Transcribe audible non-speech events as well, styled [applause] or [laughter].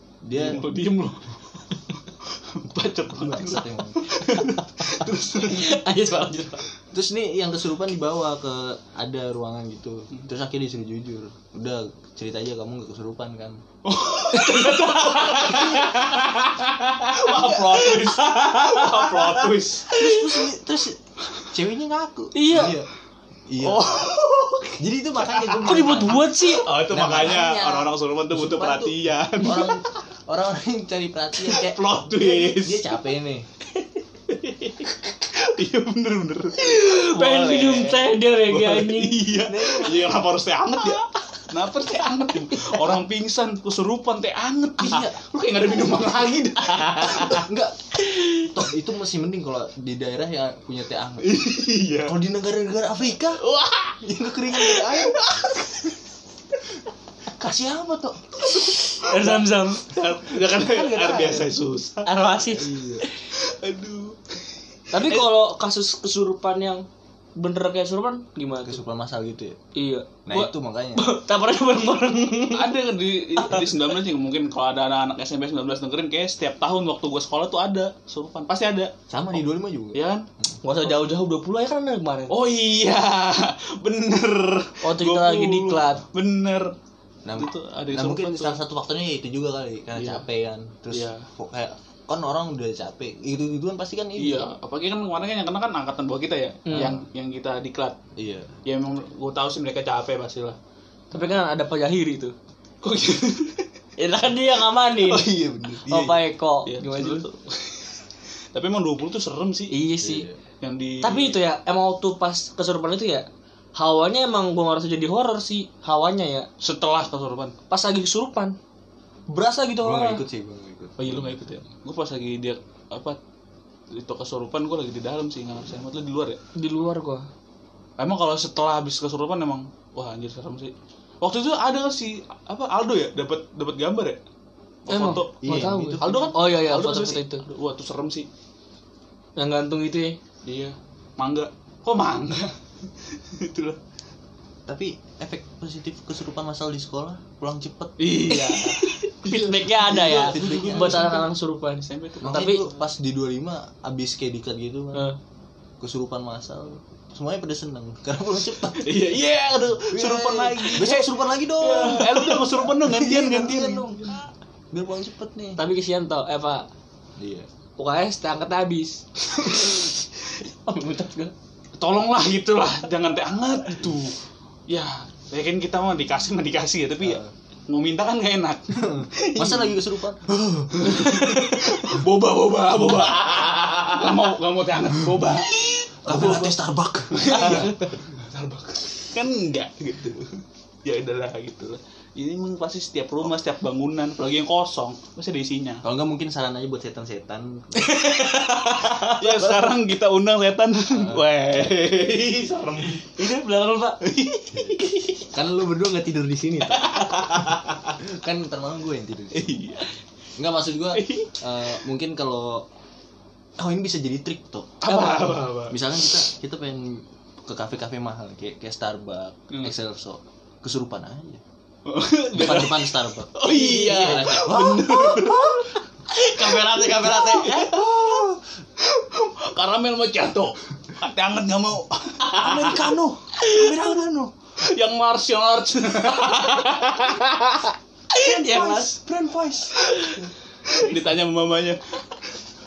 dia lo diem lo [laughs] bacot banget Bangsat emang. Ayo soal lanjut, Pak. terus nih yang kesurupan dibawa ke ada ruangan gitu terus akhirnya disuruh jujur udah cerita aja kamu nggak kesurupan kan wah plot twist wah plot twist terus terus, terus ceweknya ngaku Iya. iya, Iya. jadi itu makanya gue Kok dibuat-buat sih? oh itu Nah, makanya makanya. orang-orang Sulaiman tuh butuh Sulaiman tuh- perhatian [laughs] orang orang [laughs] yang cari perhatian kayak plot dia, dia twist capek nih iya bener bener Pengen Boleh. minum teh dia rege anjing. iya iya kenapa harus teh anget ya Kenapa harus teh anget ya? Orang pingsan kesurupan teh anget Iya. Lu kayak gak ada minuman lagi dah enggak toh itu masih mending kalau di daerah yang punya teh anget [laughs] Iya kalau di negara-negara Afrika Wah yang kekeringan dari air kasih apa toh Air zam-zam. Ya kan air biasa susah Air oasis. Aduh Tapi Eh. kalau kasus kesurupan yang bener kayak kesurupan gimana tuh? kesurupan masal gitu ya Iya. nah itu makanya tampaknya bareng-bareng. Ada kan di, di 19 yang mungkin kalau ada anak-anak SMP 19 dengerin kayak setiap tahun waktu gua sekolah tuh ada kesurupan Pasti ada sama di 25 juga Iya kan? Gak usah jauh-jauh 20 aja kan ada kemarin. Oh iya, [laughs] bener. Waktu Oh, kita lagi di 20. klat. Bener. nah, Itu tuh ada yang nah suruh mungkin tuh. salah satu faktornya ya itu juga kali karena Iya. capek kan terus Iya. kok kayak kan orang udah capek itu itu kan pasti kan ini Iya, apalagi kan kemarin kan yang kena kan angkatan bawah kita ya, Hmm. yang yang kita di klat. iya [laughs] Ya emang gue tahu sih mereka capek pasti lah. Tapi kan ada Pak Jahiri tuh. Kok gitu? [laughs] Ya kan dia yang ngamanin. iya. oh iya bener Iya, Oh, Pak Eko. Iya, Gimana seru sih? tuh. [laughs] Tapi emang 20 tuh serem sih. Iya iya. sih. Yang di Tapi itu ya, emang waktu pas kesurupan itu ya, hawanya emang gua ngerasa jadi horor sih, hawanya ya. setelah kesurupan. Pas lagi kesurupan, berasa gitu gue gak orang. ikut sih gue gak ikut Oh iya lu gak ikut ya? Gue pas lagi dia apa itu kesurupan gue lagi di dalam sih nggak ngerasa emang lu di luar ya? Di luar gua. Emang kalau setelah habis kesurupan emang wah anjir serem sih. Waktu itu ada si apa Aldo ya dapat dapat gambar ya? Emang, Foto. nggak Iya, tahu. itu. Aldo kan? Oh iya iya, Aldo foto-foto foto itu. Wah, tuh serem sih. Yang gantung itu ya. Iya. Mangga. Kok mangga? [laughs] Itulah. tapi efek positif kesurupan masal di sekolah pulang cepet Iya. Feedbacknya ada ya. Iya, feedbacknya Buat anak-anak kesurupan. SMP tuh. Makanya Tapi- tuh pas di 25 abis kayak diklat gitu Eh. kan, Heeh. kesurupan masal semuanya pada seneng [laughs] karena pulang cepet Iya, iya, aduh, kesurupan Yeay. lagi. besok Iya. kesurupan lagi dong Eh, lu udah kesurupan dong, gantian, Iya. gantian. dong biar pulang cepet nih Tapi kesian tau, eh Pak, iya UKS terangkat habis. Oh, muntah gua. Tolonglah gitulah, jangan teh hangat gitu. Ya, ya kan kita mah dikasih mah dikasih ya, tapi ya, mau minta kan gak enak. masa lagi [gasps] kesurupan boba, boba, boba. Gak mau, gak mau teh hangat, boba. kafe latte Starbucks kan enggak gitu ya udahlah gitu lah ini emang pasti setiap rumah setiap bangunan apalagi yang kosong pasti ada isinya [laughs] kalau nggak mungkin saran aja buat setan-setan ya sekarang kita undang setan weh [laughs] serem Ini belakang lu, Pak. kan lu berdua nggak tidur di sini tuh. [laughs] kan ntar malam gue yang tidur di sini. Iya. nggak maksud [laughs] gue eh, mungkin kalau oh ini bisa jadi trik tuh apa apa apa misalkan kita kita pengen ke kafe-kafe mahal kayak kayak Starbucks, Hmm. Excelsior kesurupan aja Beda. depan-depan Starbucks kan? oh iya kamera teh kamera teh karamel mau jatuh kata anget nggak mau Americano Americano yang martial arts Iya, Ya, Mas. brand voice ditanya sama mamanya